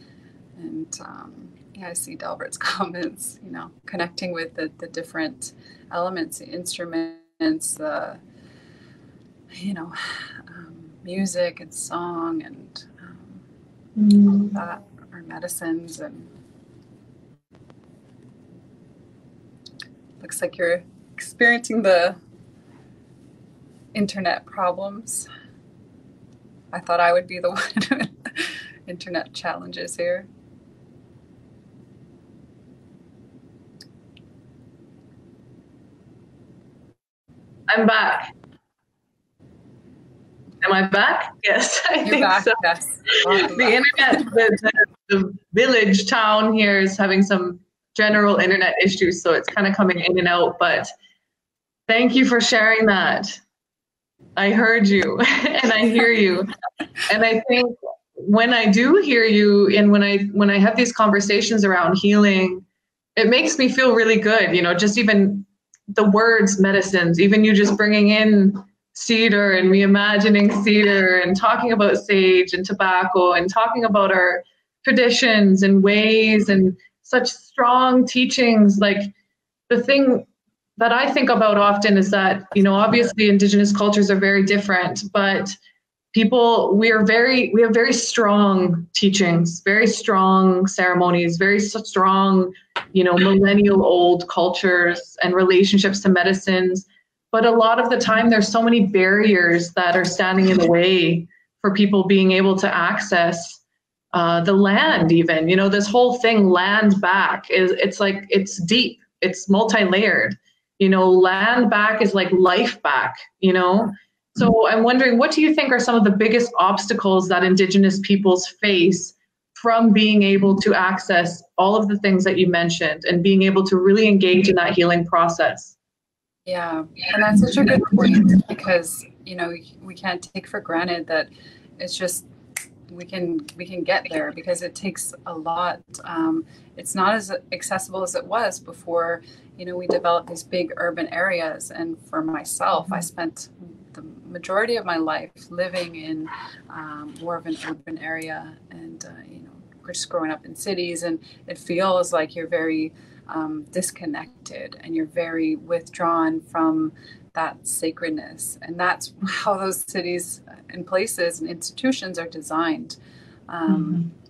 And um, yeah, I see Delbert's comments. You know, connecting with the the different elements, the instruments, the you know, um, music and song and mm. all of that medicines and looks like you're experiencing the internet problems. I thought I would be the one with internet challenges here. I'm back. Am I back? Yes, I You're think back, so. yes. the internet, the, the, the village town here is having some general internet issues, so it's kind of coming in and out. But thank you for sharing that. I heard you and I hear you. And I think when I do hear you and when I when I have these conversations around healing, it makes me feel really good, you know, just even the words medicines, even you just bringing in cedar and reimagining cedar and talking about sage and tobacco and talking about our traditions and ways and such strong teachings. Like the thing that i think about often is that you know obviously indigenous cultures are very different but people we are very we have very strong teachings very strong ceremonies very strong you know millennial old cultures and relationships to medicines but a lot of the time, there's so many barriers that are standing in the way for people being able to access uh, the land. Even you know, this whole thing, land back, is it's like it's deep, it's multi-layered. You know, land back is like life back. You know, so I'm wondering, what do you think are some of the biggest obstacles that Indigenous peoples face? from being able to access all of the things that you mentioned and being able to really engage in that healing process? Yeah, and that's such a good point because you know we can't take for granted that it's just we can we can get there because it takes a lot. Um, it's not as accessible as it was before. You know, we developed these big urban areas, and for myself, I spent the majority of my life living in um, more of an urban area, and uh, you know, just growing up in cities, and it feels like you're very um, disconnected and you're very withdrawn from that sacredness. And that's how those cities and places and institutions are designed. Um,